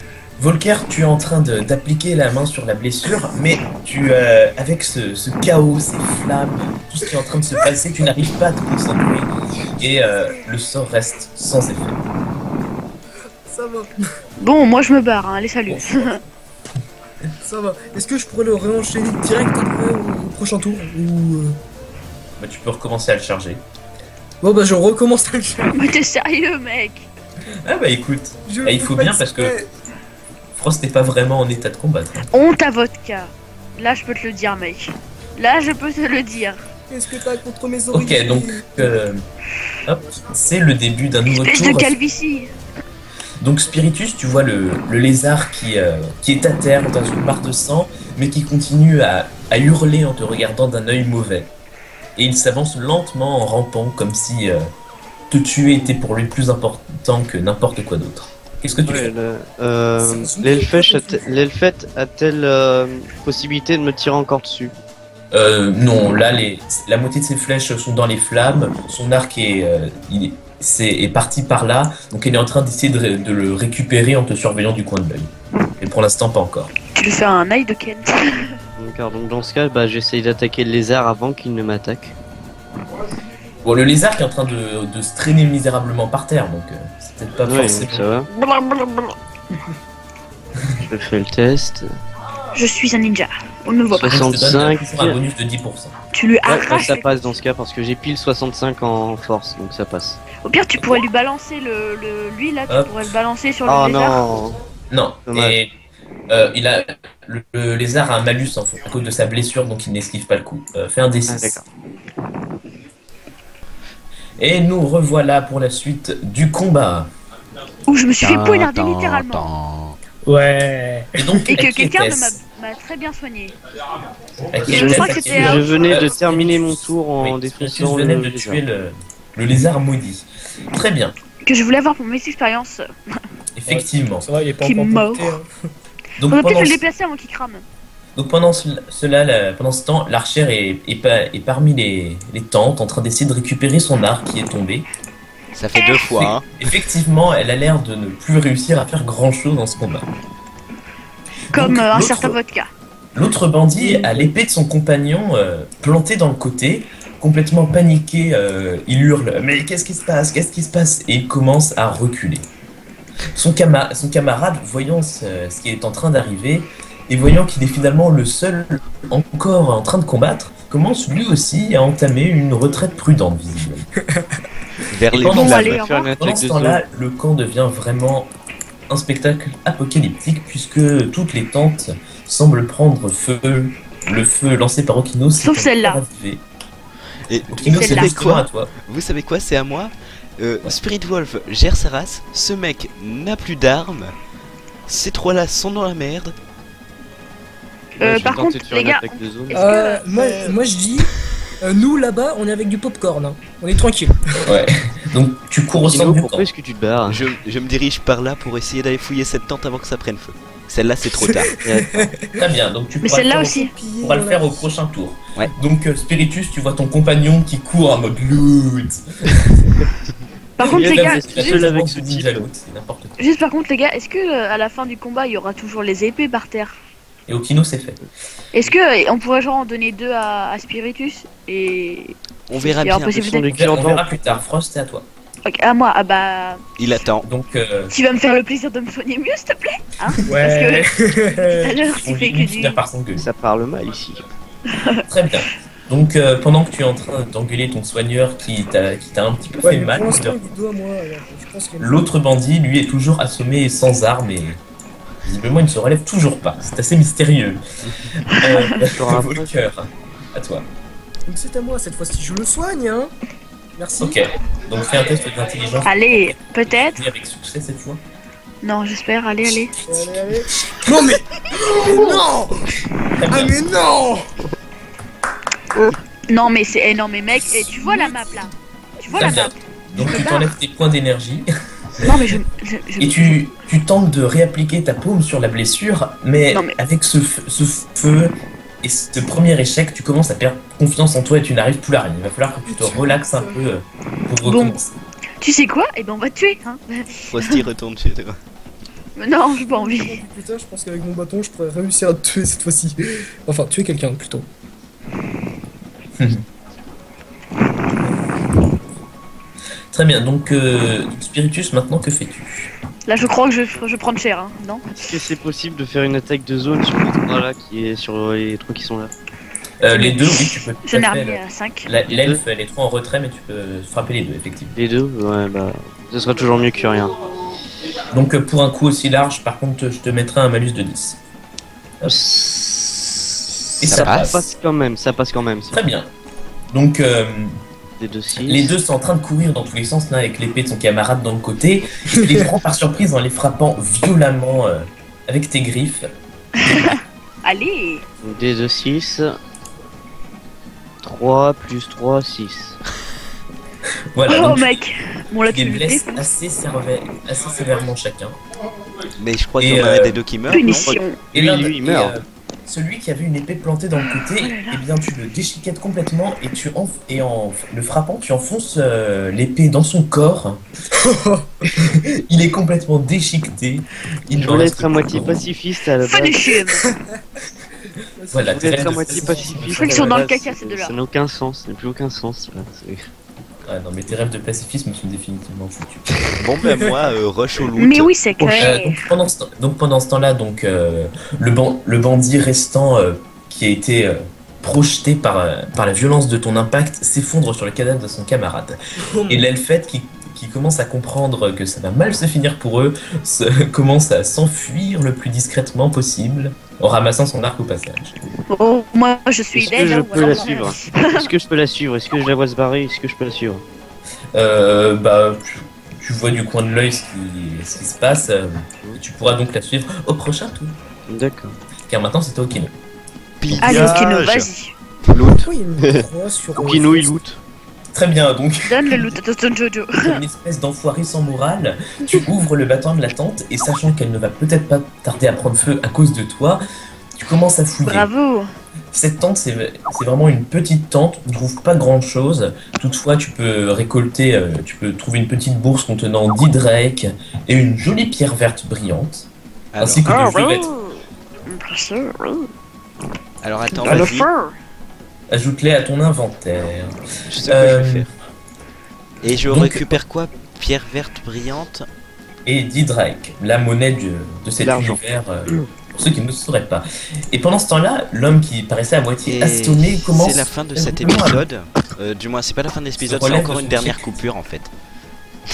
Volker, tu es en train d'appliquer la main sur la blessure, mais tu, euh, avec ce, ce chaos, ces flammes, tout ce qui est en train de se passer, tu n'arrives pas à te concentrer et euh, le sort reste sans effet. Ça va, Bon, moi je me barre, hein. allez, salut. ça va. Est-ce que je pourrais le réenchaîner direct après au prochain tour Ou. euh, Bah, tu peux recommencer à le charger. Bon bah je recommence à le faire. Mais t'es sérieux, mec? Ah bah écoute, Je Ah, il faut bien parce que-. Frost n'est pas vraiment en état de combattre. Honte à votre cas. Là, je peux te le dire, mec. Là, je peux te le dire. Qu'est-ce que t'as contre mes origines Ok, donc euh, hop, c'est le début d'un nouveau Espèce de tour. calvitie. Donc Spiritus, tu vois le, le lézard qui, euh, qui est à terre dans une mare de sang, mais qui continue à, à hurler en te regardant d'un œil mauvais. Et il s'avance lentement en rampant, comme si euh, te tuer était pour lui plus important que n'importe quoi d'autre. Qu'est-ce que tu Ouais, fais? euh, L'elfette a-t-elle euh, possibilité de me tirer encore dessus? Euh, Non, là, les, la moitié de ses flèches sont dans les flammes, son arc est, euh, il est, c'est- est parti par là, donc elle est en train d'essayer de, le récupérer en te surveillant du coin de l'œil. Mais pour l'instant, pas encore. Tu lui fais un eye de Ken. D'accord, donc dans ce cas, bah, j'essaye d'attaquer le lézard avant qu'il ne m'attaque. Bon, le lézard qui est en train de, de se traîner misérablement par terre, donc euh, c'est peut-être pas Ouais, forcément. ça va. Je fais le test. Je suis un ninja. On ne me voit pas. Je te donne 65. toujours un bonus de 10%. Tu lui Ouais, bah, arraches. ça passe dans ce cas parce que j'ai pile 65 en force, donc ça passe. Au pire, tu pourrais lui balancer le, le lui là. Tu Hop. pourrais le balancer sur le Oh lézard. non Non, Dommage. et euh, il a le, le lézard a un malus en fait, à cause de sa blessure, donc il n'esquive pas le coup. Euh, fais un Ah, D6. d'accord. et nous revoilà pour la suite du combat. Ouh, je me suis fait poignarder littéralement. Ouais. Et donc, Et que quelqu'un était-ce m'a m'a très bien soigné. Qui Je crois que Je venais de Euh, terminer mon tour en Oui, venait le de lézard. tuer le, le lézard maudit. Très bien, Que je voulais avoir pour mes expériences. effectivement. Ça va, il est pas Qui mort. hein. Donc On va peut-être pendant, le ce- déplacer avant qu'il crame. donc pendant ce- cela, la- pendant ce temps, l'archer est, est, pa- est parmi les, les tentes en train d'essayer de récupérer son arc qui est tombé. Ça fait deux fois, hein. Effectivement, elle a l'air de ne plus réussir à faire grand chose dans ce combat. Comme Donc, euh, un l'autre- certain vodka. L'autre bandit a l'épée de son compagnon euh, plantée dans le côté, complètement paniqué. euh, il hurle Mais qu'est-ce qui se passe? Qu'est-ce qui se passe? Et il commence à reculer. Son, cama- son camarade, voyant ce, ce qui est en train d'arriver et voyant qu'il est finalement le seul encore en train de combattre, commence lui aussi à entamer une retraite prudente, visiblement. Vers Et les pendant ce- temps-là, le camp devient vraiment un spectacle apocalyptique puisque toutes les tentes semblent prendre feu. Le feu lancé par Okino Sauf celle-là. Et Okino, vous c'est quoi à toi. Vous savez quoi C'est à moi. Euh, Spirit Wolf gère sa race. Ce mec n'a plus d'armes. Ces trois-là sont dans la merde. Euh, Ouais, je vais par tenter contre, les une gars, attaque de zone. Est-ce Euh, que- moi, moi je dis, euh, nous là-bas, on est avec du popcorn. Hein. On est tranquille. Ouais. Donc tu cours au centre du camp. pourquoi est-ce que tu te barres Je, je me dirige par là pour essayer d'aller fouiller cette tente avant que ça prenne feu. Celle-là, c'est trop tard. Très bien. Donc tu Mais pourras le celle-là faire au- aussi. tu pourras le faire au prochain tour. Ouais. Donc euh, Spiritus, tu vois ton compagnon qui court en mode loot. Par contre, les gars, juste, seul avec ce type. c'est n'importe quoi. juste par contre, les gars, est-ce que euh, à la fin du combat, il y aura toujours les épées par terre? Et Okino, c'est fait. Est-ce que euh, on pourrait genre en donner deux à, à Spiritus et On verra Il y a bien. des On verra, plus tard. Frost, c'est à toi. Ok, à moi Ah bah, Il attend. Donc euh, tu vas me faire le plaisir de me soigner mieux, s'il te plaît Ouais. Tout à l'heure, on tu fais que du. Ça parle mal ici. Très bien. Donc euh, pendant que tu es en train d'engueuler ton soigneur qui t'a qui t'a un petit peu Ouais, fait mal, alors, l'autre bandit lui est toujours assommé et sans armes et visiblement il ne se relève toujours pas. C'est assez mystérieux. Euh, Volker, à toi. Donc c'est à moi cette fois-ci. Je le soigne, hein. Merci. Ok. Donc fais un test d'intelligence. Allez, peut-être. Avec succès cette fois. Non, j'espère. Allez, allez. Allez, allez. Non mais, non Ah mais non Non, mais c'est. eh, non, mais mec, eh, tu vois la map là Tu vois la map Donc tu t'enlèves tes points d'énergie Non, mais je. je, je- et tu, tu tentes de réappliquer ta paume sur la blessure, mais, Non, mais- avec ce, feu et ce premier échec, tu commences à perdre confiance en toi et tu n'arrives plus à rien. Il va falloir que tu te relaxes un peu euh, pour Bon. recommencer. Tu sais quoi? Eh ben, on va te tuer, hein. Frosty retourne chez toi. Mais non, j'ai pas envie. Plus tard, je pense qu'avec mon bâton, je pourrais réussir à te tuer cette fois-ci. Enfin, tuer quelqu'un plutôt. Très bien, donc euh, Spiritus, maintenant que fais-tu? Là, je crois que je, je prends cher, hein. Non Est-ce que c'est possible de faire une attaque de zone sur les trois là qui est sur les trois qui sont là Euh, Les deux, oui, tu peux. Je n'ai remis à 5. la- L'elfe, elle est trop en retrait, mais tu peux frapper les deux, effectivement. Les deux Ouais, bah. Ce sera toujours mieux que rien. Donc euh, pour un coup aussi large, par contre, je te mettrai un malus de 10. Hop. Et Ça ça, passe. passe. Ça passe quand même, ça passe quand même. ça. Très bien. Donc euh, Des deux six. les deux sont en train de courir dans tous les sens, l'un avec l'épée de son camarade dans le côté. Et tu les prends par surprise en les frappant violemment euh, avec tes griffes. Allez des deux 6. 3 plus 3, 6. Voilà, Oh donc mec Bon, là, tu les blesses assez, sévère- assez sévèrement chacun. Mais je crois qu'il y en a euh, des deux qui meurent. Punition Et Oui, l'un lui, de- il et, meurt. euh, celui qui avait une épée plantée dans le côté, Oh là là. eh bien tu le déchiquettes complètement et tu enf- et en le frappant, tu enfonces euh, l'épée dans son corps. il est complètement déchiqueté. Il Je voulais être à moitié pacifiste à la base. Voilà, Je voulais être à de moitié pacifiste. Je crois qu'ils sont dans le caca, ces deux-là. Ça n'a aucun sens, ça n'a plus aucun sens. là. Ah non, mais tes rêves de pacifisme sont définitivement foutus. Bon ben moi, euh, rush au loot. Mais oui, c'est Euh, clair donc, pendant ce temps, donc pendant ce temps-là, donc euh, le, ban- le bandit restant euh, qui a été euh, projeté par, euh, par la violence de ton impact s'effondre sur le cadavre de son camarade. Et l'elfette qui, qui commence à comprendre que ça va mal se finir pour eux se- commence à s'enfuir le plus discrètement possible en ramassant son arc au passage. Oh, moi, je suis Est-ce que dead. je hein, peux la suivre Est-ce que je peux la suivre Est-ce que je la vois se barrer Est-ce que je peux la suivre Euh, bah, tu, tu vois du coin de l'œil ce qui, ce qui se passe euh, et tu pourras donc la suivre au prochain tour. D'accord. Car maintenant c'est Okino. Allez, Pillage. Okino, vas-y Loot. Pourquoi il me croit sur. Okino, il loot. Très bien, donc Donne le loot à Jojo Comme une espèce d'enfoiré sans morale, tu ouvres le battant de la tente et sachant qu'elle ne va peut-être pas tarder à prendre feu à cause de toi, tu commences à fouiller. Bravo Cette tente, c'est c'est vraiment une petite tente, on ne trouve pas grand chose. Toutefois, tu peux récolter, euh, tu peux trouver une petite bourse contenant 10 drakes et une jolie pierre verte brillante, Alors, ainsi que Ah, de vieux, ouais. vêt- Bien sûr, oui. Alors attends, vas-y. Ajoute-les à ton inventaire. Je sais quoi je Euh, vais faire. Et je donc- récupère quoi Pierre verte brillante. Et Didrake, la monnaie du- de cet univers, euh, pour ceux qui ne le sauraient pas. Et pendant ce temps-là, l'homme qui paraissait à moitié assommé commence... c'est la fin de cet épisode. Euh, du moins, c'est pas la fin de l'épisode, Se c'est encore de une dernière coupure en fait.